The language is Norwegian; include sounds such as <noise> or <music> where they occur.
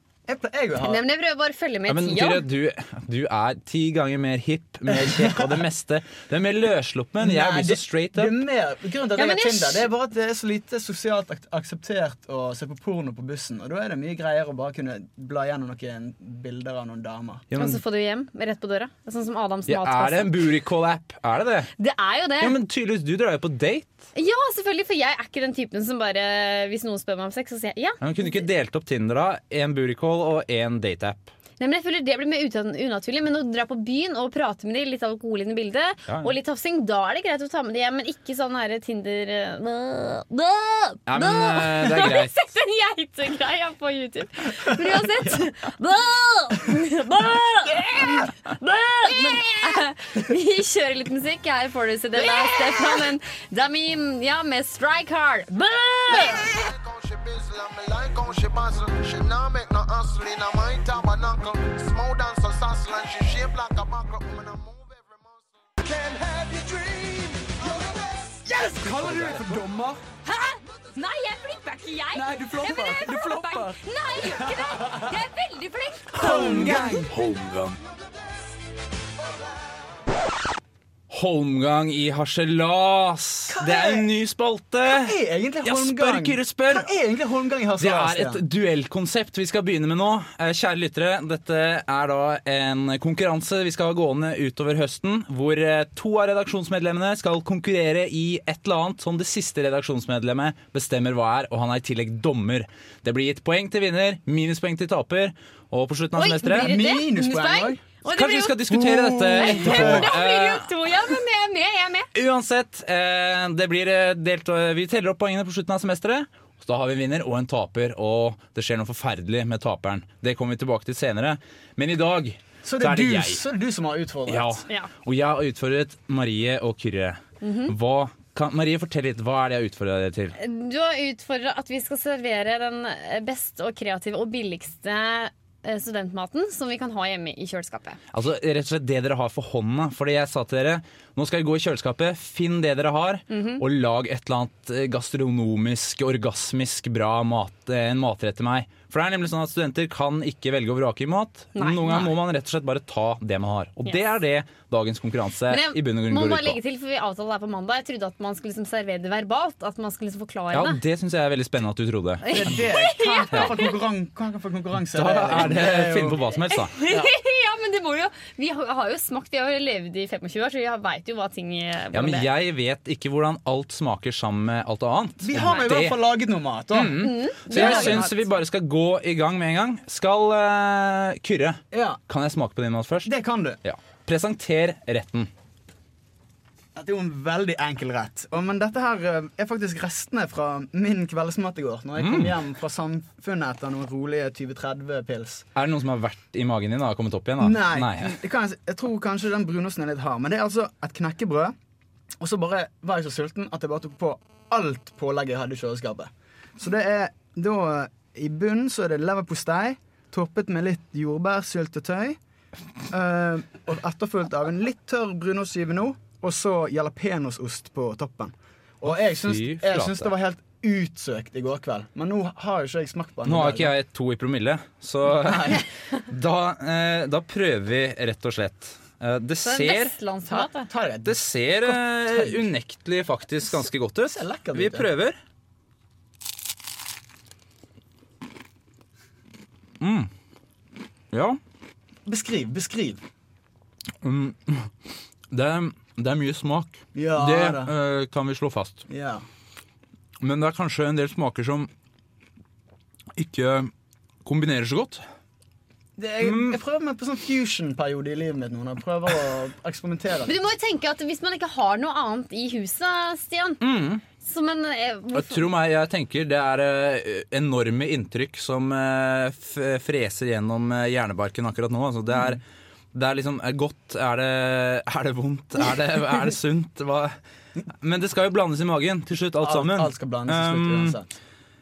Jeg ple- Jeg vil Nei, ha men jeg prøver bare å følge Ja, med men i Tyra, tida. du, du er ti ganger mer hipp, mer kjekk og det meste. Du er mer løssluppen. Jeg Nei, blir så straight Det er up. mer, grunnen til at Ja, jeg men har jeg Tinder, skj- det er bare at det er så lite sosialt ak akseptert å se på porno på bussen. Og da er det mye greier å bare kunne bla gjennom noen bilder av noen damer. Ja, Og men, så får du hjem rett på døra. Sånn som Adams ja, er det matkasse. en altså. booty call-app? Er det det? Det er jo det. Ja, men tydeligvis, du drar jo på date. Ja, selvfølgelig, for jeg er ikke den typen som bare Hvis noen spør meg om sex, så sier jeg ja. Ja, men kunne du ikke delt opp Tinder, da? En booty call og en date-app. Nei, men jeg føler Det blir mer uten- unaturlig, men å dra på byen og prate med dem, litt alkohol inn i bildet, Ja, ja. og litt tafsing, da er det greit å ta med dem hjem, men ikke sånn her Tinder eh, bæ, bæ, Ja, men bæ. <laughs> eh, det er Har du greit. sett den geitegreia på YouTube? Men uansett bæ, bæ. Men, eh, vi kjører litt musikk. Her får du se det der, Stefan. Men Damim, ja, med Strike Hard. on she bizzle, I'm the like on she bazzle. She nah make no hustle in her mind tabernacle. Smooth and so sassy and she shape like a buckle. Woman, I move every muscle. Can have your dream. You're the best. Kaller du deg for dommer? Hæ? Nei, jeg flipper ikke, jeg. Nei, du flopper. Ja, men jeg Du flopper. flopper. Nei, jeg gjør ikke det. Jeg er veldig flink. Holmgang! Holmgang. Holmgang i harselas. Det er en ny spalte. Hva er egentlig Eh, Ja, holmgang? spør, Kyrre, spør. Hva er egentlig holmgang i Det Hasselas? er et duellkonsept vi skal begynne med nå. Eh, Kjære lyttere, dette er da en konkurranse vi skal ha gående utover høsten, hvor eh, to av redaksjonsmedlemmene skal konkurrere i et eller annet som det siste redaksjonsmedlemmet bestemmer hva er, og han er i tillegg dommer. Det blir gitt poeng til vinner, minuspoeng til taper, og på slutten av Oi, blir semesteret det det? Minuspoeng Minuspoeng? også. Og det Kanskje blir vi jo- skal diskutere dette For da blir etterpå. det jo Eh, to, ja, men jeg er med. Jeg er med. Uansett, eh, det blir eh, delt, eh, vi teller opp poengene på slutten av semesteret. Så da har vi en vinner og en taper, og det skjer noe forferdelig med taperen. Det kommer vi tilbake til senere. Men i dag Så det er, du, jeg. så det er du som har utfordret? Ja. Ja. Og jeg har utfordret Marie og Kyrre. Mhm. Hva kan, Marie, fortell litt. Hva er det jeg har utfordra dere til? Du har utfordra at vi skal servere den beste og kreative og billigste eh, studentmaten som vi kan ha hjemme i kjøleskapet. Altså rett og slett det dere har for hånda. Fordi jeg sa til dere nå skal jeg gå i kjøleskapet, finn det dere har, og lag et eller annet eh, gastronomisk, orgasmisk bra mat, eh, en matrett til meg. For det er nemlig sånn at studenter kan ikke velge og vrake i mat. Nei, Noen ganger nei. må man rett og slett bare ta det man har. Og det Yes. er det dagens konkurranse Men i bunn og grunn må går bare legge ut på. til, for vi avtalte det her på mandag. Jeg trodde at man skulle liksom servere det verbalt. At man skulle liksom forklare Ja, det. det syns jeg er veldig spennende at du trodde. <laughs> Det er det. Hva hva for konkurran hva for konkurranse Da er det jo- finn på hva som helst, da. <laughs> Ja. men det må jo Vi har har jo smakt, vi har jo levd i 25 år, så vi veit jo hva ting eh, Ja, men <laughs> hvordan det- jeg vet ikke hvordan alt smaker sammen med alt annet. Vi har nå i Det- Mm. hvert fall laget noe mat. Da. Så jeg Ja. syns vi bare skal gå i gang med en gang. Skal eh, Kyrre, Ja, kan jeg smake på din mat først? Det kan du. Ja. Presenter retten. Dette er jo en veldig enkel rett. Og, men dette her eh, er faktisk restene fra min kveldsmat i går. Når jeg kom hjem fra samfunnet etter noen rolige 20-30-pils. Er det noen som har vært i magen din da, og kommet opp igjen? da? Nei, det kan, jeg si- jeg tror kanskje den brunosten er litt hard, men det er altså et knekkebrød. Og så bare var jeg så sulten at jeg bare tok på alt pålegget jeg hadde i kjøleskapet. Så det er da I bunnen så er det leverpostei toppet med litt jordbærsyltetøy. eh, og etterfulgt av en litt tørr brunost giveno, og så jalapeñosost på toppen. Og jeg syns, fy jeg flate. syns det var helt utsøkt i går kveld, men nå har jo ikke jeg smakt på den. Nå har ikke jeg to i promille, så <laughs> da, eh, da prøver vi rett og slett. Eh, det Så det er ser, vestlandsmat. da. Ta det. det ser eh, unektelig faktisk ganske godt ser lekkert ut. ut, Vi ja. prøver. Mm. Ja. Beskriv, beskriv. Mm. <clears throat> Det er, det er mye smak. Ja det da. eh, kan vi slå fast. Ja. Men det er kanskje en del smaker som ikke kombinerer så godt. Det, jeg, Mm. jeg prøver meg på sånn fusion-periode i livet mitt nå. når Jeg prøver å eksperimentere. Men du må jo tenke at hvis man ikke har noe annet i huset, Stian Som en eh, Mm. Jeg hvorfor- tror meg, jeg tenker Det er eh, enorme inntrykk som eh, f freser gjennom eh, hjernebarken akkurat nå. Altså, det, er, det er liksom er godt Er det, er det <laughs> vondt? Er det, er det sunt? Hva? Men det skal jo blandes i magen til slutt, alt sammen. Alt, alt skal blandes til slutt Um, uansett.